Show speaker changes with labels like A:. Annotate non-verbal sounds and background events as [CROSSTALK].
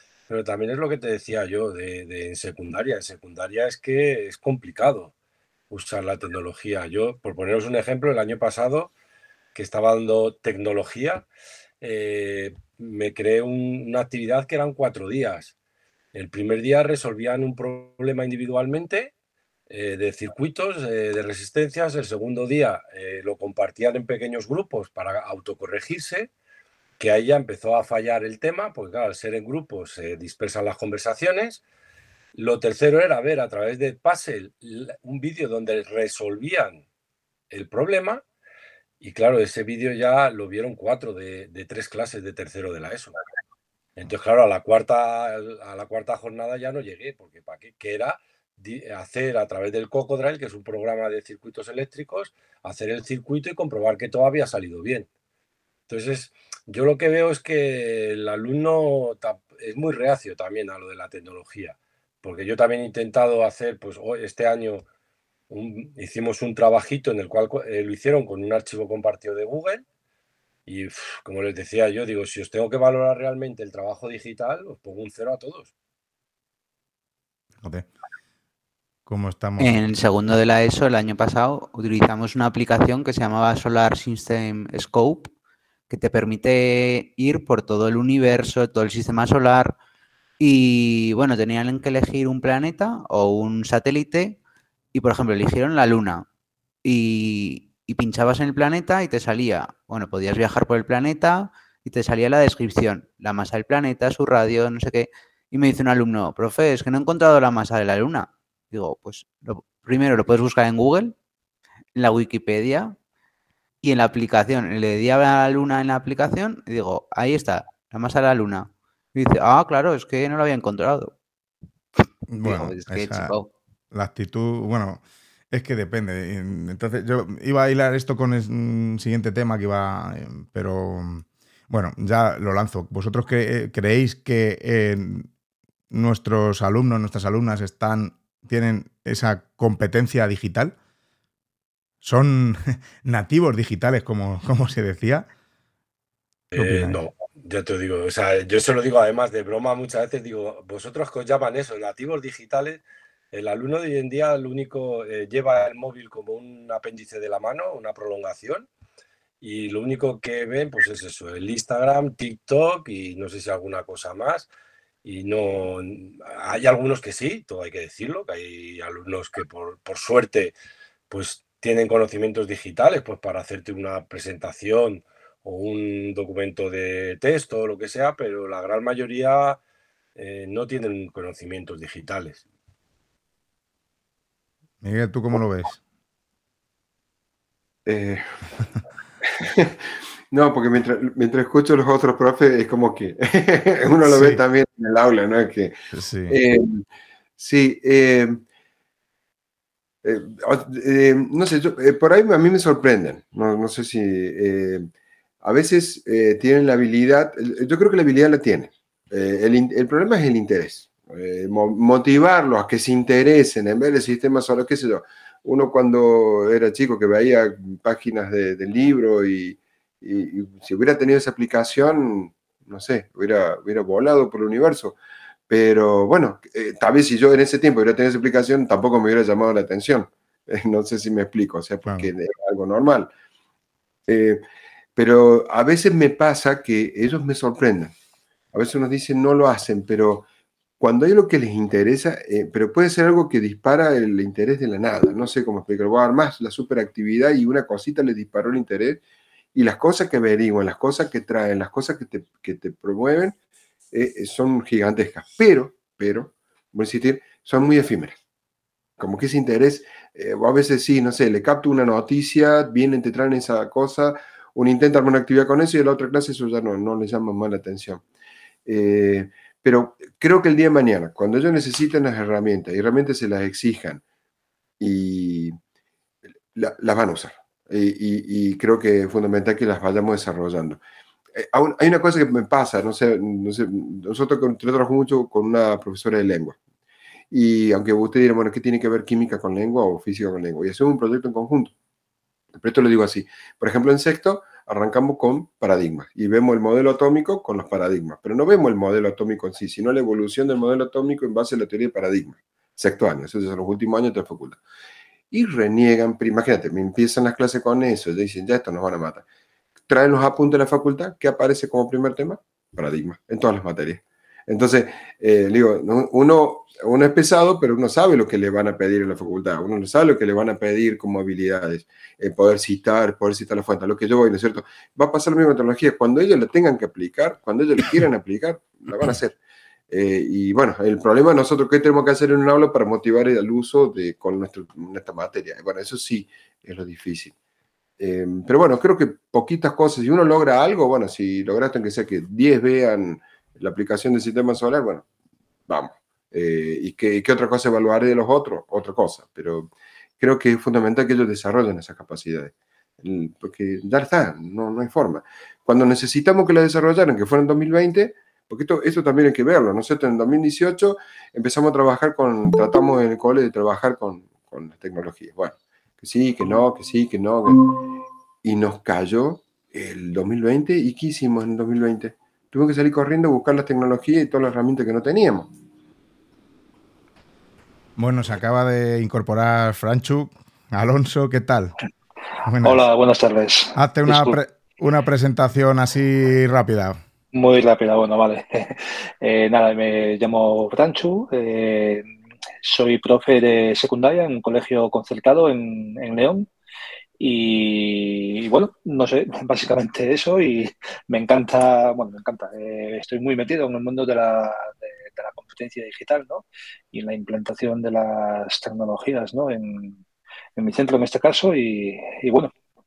A: pero también es lo que te decía yo de, en secundaria. En secundaria es que es complicado usar la tecnología. Yo, por poneros un ejemplo, el año pasado que estaba dando tecnología, eh, me creé una actividad que eran cuatro días. El primer día resolvían un problema individualmente eh, de circuitos eh, de resistencias. El segundo día lo compartían en pequeños grupos para autocorregirse, que ahí ya empezó a fallar el tema, porque claro, al ser en grupos se dispersan las conversaciones. Lo tercero era ver a través de Puzzle un vídeo donde resolvían el problema. Y claro, ese vídeo ya lo vieron cuatro de, de tres clases de tercero de la ESO. Entonces, claro, a la cuarta, a la cuarta jornada ya no llegué, porque ¿para qué? Que era hacer a través del Cocodrile, que es un programa de circuitos eléctricos, hacer el circuito y comprobar que todo había salido bien. Entonces, yo lo que veo es que el alumno es muy reacio también a lo de la tecnología, porque yo también he intentado hacer, pues este año hicimos un trabajito en el cual eh, lo hicieron con un archivo compartido de Google y como les decía yo, digo, si os tengo que valorar realmente el trabajo digital, os pongo un cero a todos.
B: ¿Cómo estamos?
C: En el segundo de la ESO, el año pasado, utilizamos una aplicación que se llamaba Solar System Scope, que te permite ir por todo el universo, todo el sistema solar. Y bueno, tenían que elegir un planeta o un satélite. Y por ejemplo, eligieron la Luna. Y, y pinchabas en el planeta y te salía, bueno, podías viajar por el planeta y te salía la descripción, la masa del planeta, su radio, no sé qué. Y me dice un alumno, profe, es que no he encontrado la masa de la Luna. Digo, pues lo, primero lo puedes buscar en Google, en la Wikipedia y en la aplicación. Le di a la Luna en la aplicación y digo, ahí está, la masa de la Luna. Y dice, ah, claro, es que no lo había encontrado. [LAUGHS]
B: Bueno, es que, la actitud, bueno, es que depende. Entonces, yo iba a hilar esto con el siguiente tema que iba, eh, pero bueno, ya lo lanzo. ¿Vosotros creéis que nuestros alumnos, nuestras alumnas están, tienen esa competencia digital? ¿Son [LAUGHS] nativos digitales, como, como se decía?
A: Eh, no, ya te digo, o sea, yo se lo digo además de broma muchas veces, digo, vosotros que os llaman eso, nativos digitales, el alumno de hoy en día lo único eh, lleva el móvil como un apéndice de la mano, una prolongación, y lo único que ven pues es eso, el Instagram, TikTok y no sé si alguna cosa más. Y no hay algunos que sí, todo hay que decirlo, que hay alumnos que por, por suerte pues tienen conocimientos digitales pues para hacerte una presentación o un documento de texto o lo que sea, pero la gran mayoría eh, no tienen conocimientos digitales.
B: Miguel, ¿tú cómo lo ves?
D: Eh, [LAUGHS] no, porque mientras, mientras escucho a los otros profes es como que [LAUGHS] uno lo ve también en el aula, ¿no? Que, sí. Eh, sí eh, no sé, por ahí a mí me sorprenden, no, no sé si a veces tienen la habilidad, yo creo que la habilidad la tienen, el, el problema es el interés. Eh, motivarlos a que se interesen en ver el sistema solar, qué sé yo. Uno cuando era chico que veía páginas del libro y, si hubiera tenido esa aplicación, no sé, hubiera, hubiera volado por el universo. Pero bueno, eh, tal vez si yo en ese tiempo hubiera tenido esa aplicación, tampoco me hubiera llamado la atención. [LAUGHS] no sé si me explico, o sea, porque es algo normal. Eh, pero a veces me pasa que ellos me sorprenden. A veces nos dicen no lo hacen, pero cuando hay lo que les interesa, eh, pero puede ser algo que dispara el interés de la nada, no sé cómo explicarlo, voy a más la superactividad y una cosita les disparó el interés y las cosas que averiguan, las cosas que traen, las cosas que te, que te promueven eh, eh, son gigantescas, pero, pero, voy a insistir, son muy efímeras. Como que ese interés, a veces sí, no sé, le capto una noticia, vienen, te traen esa cosa, uno intenta una actividad con eso y en la otra clase eso ya no, no le llama más la atención. Eh, pero creo que el día de mañana, cuando ellos necesiten las herramientas y realmente se las exijan, y las van a usar. Y, creo que es fundamental que las vayamos desarrollando. Eh, hay una cosa que me pasa, no sé, no sé nosotros yo trabajo mucho con una profesora de lengua. Y aunque usted dirá, bueno, ¿qué tiene que ver química con lengua o física con lengua? Y hacemos un proyecto en conjunto. Pero esto lo digo así. Por ejemplo, en sexto, arrancamos con paradigmas y vemos el modelo atómico con los paradigmas, pero no vemos el modelo atómico en sí, sino la evolución del modelo atómico en base a la teoría de paradigmas. Sexto año, eso es los últimos años de la facultad. Y reniegan, imagínate, me empiezan las clases con eso, y dicen, ya esto nos van a matar. Traen los apuntes de la facultad, ¿qué aparece como primer tema? Paradigma, en todas las materias. Entonces, eh, digo, uno, uno es pesado, pero uno sabe lo que le van a pedir en la facultad, uno no sabe lo que le van a pedir como habilidades, eh, poder citar, poder citar la fuente, lo que yo voy, ¿no es cierto? Va a pasar lo mismo con tecnología, cuando ellos la tengan que aplicar, cuando ellos la quieran aplicar, la van a hacer. Eh, y bueno, el problema nosotros qué tenemos que hacer en un aula para motivar el uso de, con nuestro, nuestra materia. Bueno, eso sí es lo difícil. pero bueno, creo que poquitas cosas, si uno logra algo, bueno, si lograste que sea que 10 vean la aplicación del sistema solar, bueno, vamos. Eh, ¿Y qué, qué, otra cosa evaluaré de los otros? Otra cosa. Pero creo que es fundamental que ellos desarrollen esas capacidades. Porque ya está, no, no hay forma. Cuando necesitamos que la desarrollaran, que fuera en 2020, porque esto, esto también hay que verlo. Nosotros en 2018 empezamos a trabajar con, tratamos en el cole de trabajar con, con las tecnologías. Bueno, que sí, que no, que sí, que no. Y nos cayó el 2020. ¿Y qué hicimos en el 2020? Tuvimos que salir corriendo a buscar las tecnologías y todas las herramientas que no teníamos.
B: Bueno, se acaba de incorporar Franchu. Alonso, ¿qué tal?
E: Hola, buenas tardes.
B: Hazte una, una presentación así rápida.
E: Muy rápida, bueno, vale. [LAUGHS] Eh, nada, me llamo Franchu, eh, soy profe de secundaria en un colegio concertado en, León. Y, bueno, no sé, [LAUGHS] básicamente eso y me encanta, bueno, me encanta, eh, estoy muy metido en el mundo de la, de, la competencia digital, ¿no? Y en la implantación de las tecnologías, ¿no? En, mi centro en este caso y, bueno,